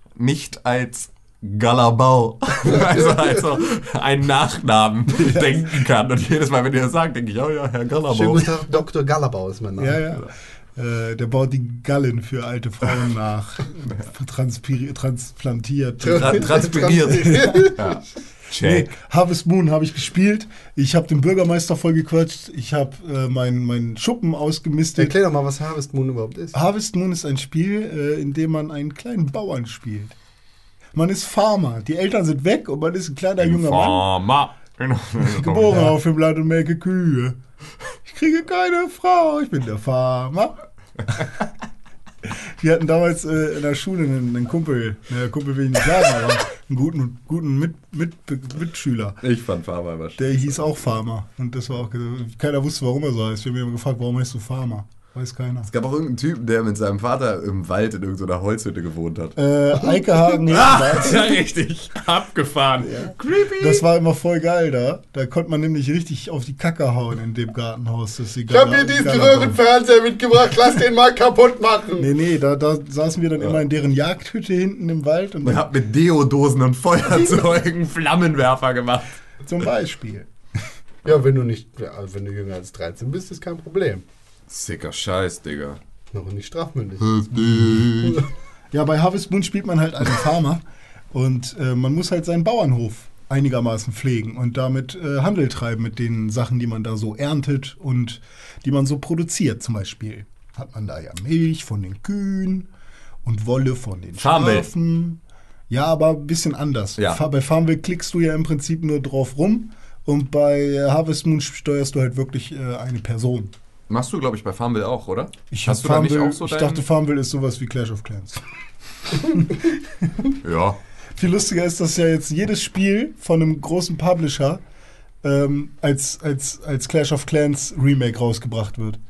nicht als Galabau, also als so einen Nachnamen denken kann. Und jedes Mal, wenn ihr das sagt, denke ich, oh ja, Herr Schönen Galabau. guten Tag, Dr. Galabau ist mein Name. Ja, ja. Äh, der baut die Gallen für alte Frauen nach. Transpiri- Transplantiert. Tra transpiriert. Transpiriert. ja. Nee, Check. Harvest Moon habe ich gespielt. Ich habe den Bürgermeister vollgequatscht. Ich habe äh, meinen meinen Schuppen ausgemistet. Erklär doch mal, was Harvest Moon überhaupt ist. Harvest Moon ist ein Spiel, äh, in dem man einen kleinen Bauern spielt. Man ist Farmer. Die Eltern sind weg und man ist ein kleiner junger Mann. Informer. Genau. Geboren auf dem Land und melke Kühe. Ich kriege keine Frau, ich bin der Farmer. Wir hatten damals äh, in der Schule einen, einen Kumpel, naja, Kumpel will ich nicht sagen, aber einen guten, guten Mit, Mit, Mitschüler. Ich fand Farmer immer schön. Der hieß auch Farmer. Und das war auch, keiner wusste, warum er so heißt. Wir haben ihn immer gefragt, warum heißt du Farmer? Weiß keiner. Es gab auch irgendeinen Typen, der mit seinem Vater im Wald in irgendeiner Holzhütte gewohnt hat. Äh, Eikehagen, Ah, ja, richtig. Abgefahren. Creepy. das war immer voll geil da. Da konnte man nämlich richtig auf die Kacke hauen in dem Gartenhaus. Das Ich habe mir diesen Röhrenfernseher mitgebracht, lass den mal kaputt machen. Nee, nee, da, da saßen wir dann immer in deren Jagdhütte hinten im Wald. Und Und hab mit Deodosen und Feuerzeugen Flammenwerfer gemacht. zum Beispiel. Ja, wenn du nicht, ja, wenn du jünger als 13 bist, ist kein Problem. Sicker Scheiß, Digga. Noch nicht strafmündig. Hm, Ja, bei Harvest Moon spielt man halt einen Farmer. und äh, man muss halt seinen Bauernhof einigermaßen pflegen und damit äh, Handel treiben mit den Sachen, die man da so erntet und die man so produziert. Zum Beispiel hat man da ja Milch von den Kühen und Wolle von den Farmville. Schafen. Ja, aber ein bisschen anders. Ja. Fa- Bei Farmville klickst du ja im Prinzip nur drauf rum und bei äh, Harvest Moon steuerst du halt wirklich äh, eine Person. Machst du, glaube ich, bei Farmville auch, oder? Ich, Hast hab du da nicht Farmville- auch so ich deinen- dachte, Farmville ist sowas wie Clash of Clans. Ja. Viel lustiger ist, dass ja jetzt jedes Spiel von einem großen Publisher ähm, als, als, als Clash of Clans Remake rausgebracht wird.